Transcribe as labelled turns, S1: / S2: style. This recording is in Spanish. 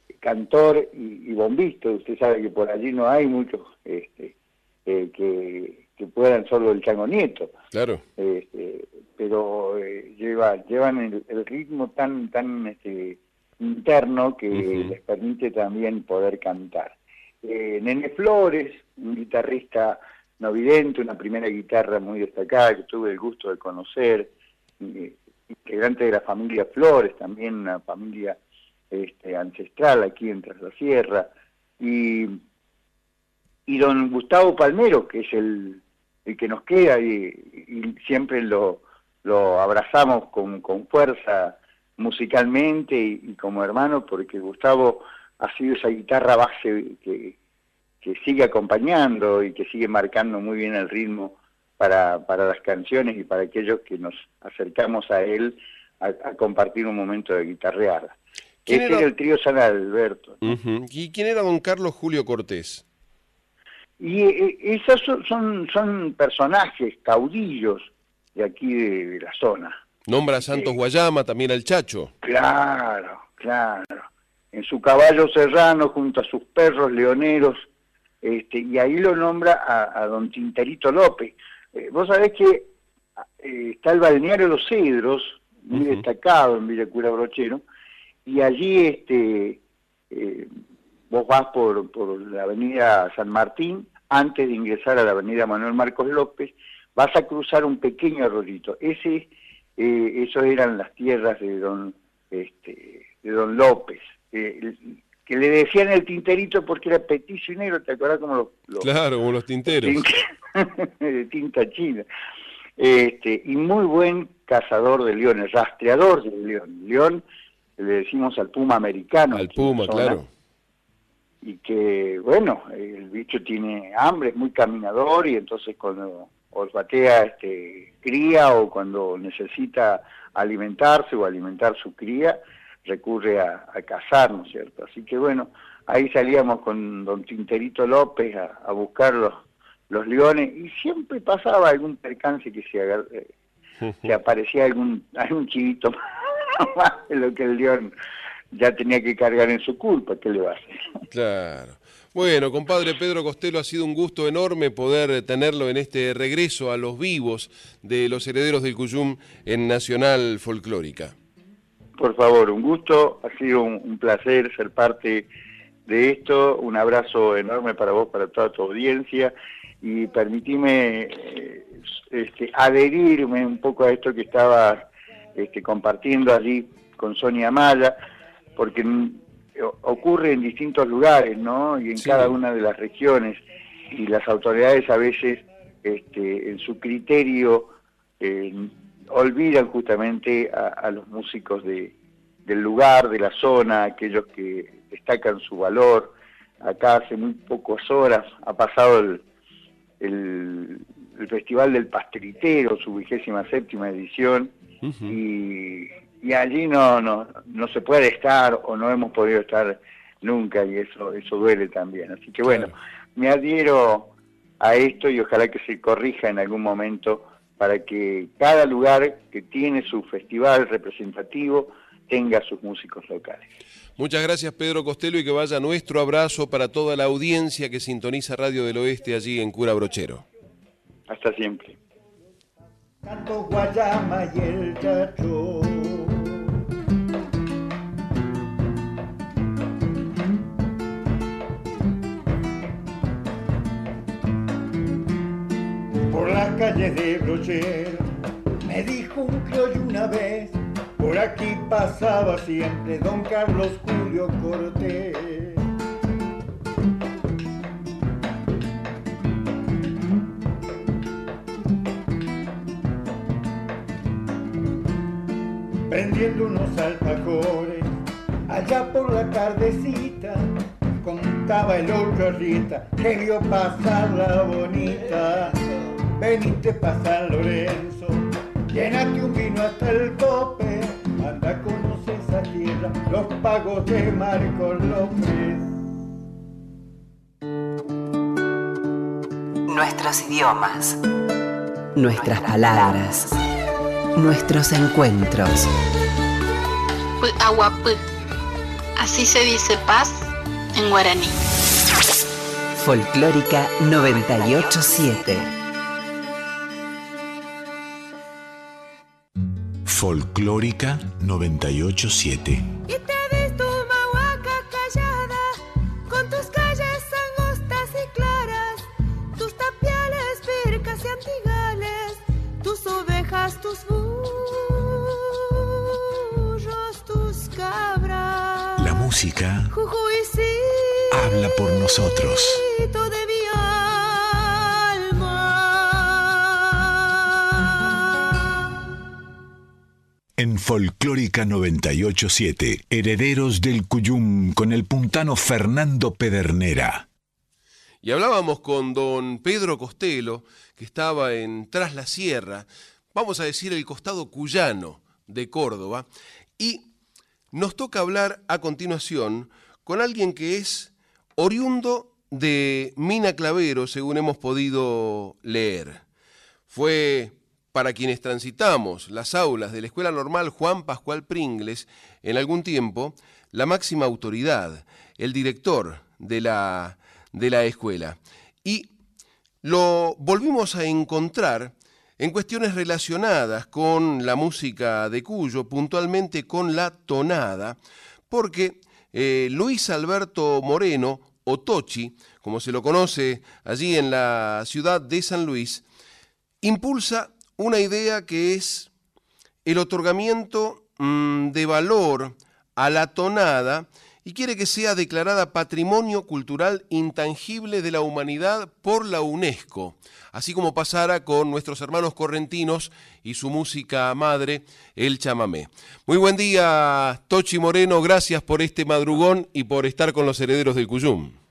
S1: cantor y, bombista, usted sabe que por allí no hay muchos este, eh, que que puedan solo el chango nieto.
S2: Claro.
S1: Este, pero eh, lleva, llevan el, ritmo tan, tan este, interno que les permite también poder cantar. Eh, Nene Flores, un guitarrista no vidente, una primera guitarra muy destacada que tuve el gusto de conocer, integrante de la familia Flores, también una familia este, ancestral aquí en Tras la Sierra, y, y don Gustavo Palmero, que es el, el que nos queda y, siempre lo, lo abrazamos con, con fuerza musicalmente y, como hermano porque Gustavo ha sido esa guitarra base que, que sigue acompañando y que sigue marcando muy bien el ritmo para, para las canciones y para aquellos que nos acercamos a él a, compartir un momento de guitarreada. Ese era... el trío San Alberto.
S2: ¿Y quién era don Carlos Julio Cortés?
S1: Y eh, esos son, son, personajes, caudillos de aquí de, la zona.
S2: Nombra a Santos Guayama, también al Chacho.
S1: Claro, claro. En su caballo serrano, junto a sus perros leoneros, este, y ahí lo nombra a, don Tinterito López. Eh, vos sabés que eh, está el balneario Los Cedros, muy destacado en Villa Cura Brochero, y allí este, vos vas por, por la avenida San Martín, antes de ingresar a la avenida Manuel Marcos López, vas a cruzar un pequeño arroyito. Ese, eh, eso eran las tierras de don, este, de don López, eh, que le decían el tinterito porque era petizo y negro, ¿te acuerdas como los,
S2: Claro, como los tinteros.
S1: de tinta china. Este, y muy buen cazador de leones, rastreador de león. León le decimos al puma americano.
S2: Al puma, claro
S1: y que, bueno, el bicho tiene hambre, es muy caminador y entonces cuando olfatea este, cría o cuando necesita alimentarse o alimentar su cría, recurre a, cazar, ¿no es cierto? Así que bueno, ahí salíamos con don Tinterito López a, buscar los, los leones y siempre pasaba algún percance que se, eh, se aparecía algún, algún chivito más de lo que el león ya tenía que cargar en su culpa, ¿qué le va a hacer?
S2: Claro. Bueno, compadre Pedro Costello, ha sido un gusto enorme poder tenerlo en este regreso a los vivos de los herederos del Cuyum en Nacional Folclórica.
S1: Por favor, un gusto, ha sido un, placer ser parte de esto, un abrazo enorme para vos, para toda tu audiencia y permitime eh, este, adherirme un poco a esto que estaba este, compartiendo allí con Sonia Maya, porque ocurre en distintos lugares, ¿no? Y en cada una de las regiones. Y las autoridades a veces, este, en su criterio, eh, olvidan justamente a, los músicos de, del lugar, de la zona, aquellos que destacan su valor. Acá hace muy pocas horas ha pasado el, el, Festival del Pasteritero, su vigésima séptima edición, y y allí no, no, no se puede estar o no hemos podido estar nunca y eso, eso duele también. Así que bueno, me adhiero a esto y ojalá que se corrija en algún momento para que cada lugar que tiene su festival representativo tenga sus músicos locales.
S2: Muchas gracias Pedro Costello y que vaya nuestro abrazo para toda la audiencia que sintoniza Radio del Oeste allí en Cura Brochero.
S1: Hasta siempre.
S3: Guayama y el calle de Brochero. Me dijo un criollo una vez, por aquí pasaba siempre don Carlos Julio Cortés. Prendiendo unos alfajores, allá por la tardecita, contaba el otro arrieta que vio pasar la bonita venite pa' San Lorenzo, llénate un vino hasta el tope, anda conoce esa tierra, los pagos de Marcos López.
S4: Nuestros idiomas, nuestras palabras, nuestros encuentros.
S5: Así se dice paz en guaraní.
S4: Folclórica 987
S6: Folclórica 987.
S7: Y te ves tu mahuaca callada, con tus calles angostas y claras, tus tapiales, pircas y antigales, tus ovejas, tus burros, tus cabras.
S6: La música habla por nosotros. En Folclórica 987, Herederos del Cuyum con el puntano Fernando Pedernera.
S2: Y hablábamos con don Pedro Costello, que estaba en Tras la Sierra, vamos a decir el costado cuyano de Córdoba, y nos toca hablar a continuación con alguien que es oriundo de Mina Clavero, según hemos podido leer. Fue para quienes transitamos las aulas de la Escuela Normal Juan Pascual Pringles, en algún tiempo, la máxima autoridad, el director de la, de la escuela. Y lo volvimos a encontrar en cuestiones relacionadas con la música de Cuyo, puntualmente con la tonada, porque eh, Luis Alberto Moreno, o Tochi, como se lo conoce allí en la ciudad de San Luis, impulsa una idea que es el otorgamiento mm, de valor a la tonada y quiere que sea declarada Patrimonio Cultural Intangible de la Humanidad por la UNESCO, así como pasara con nuestros hermanos correntinos y su música madre, el chamamé. Muy buen día, Tochi Moreno, gracias por este madrugón y por estar con los herederos del Cuyum.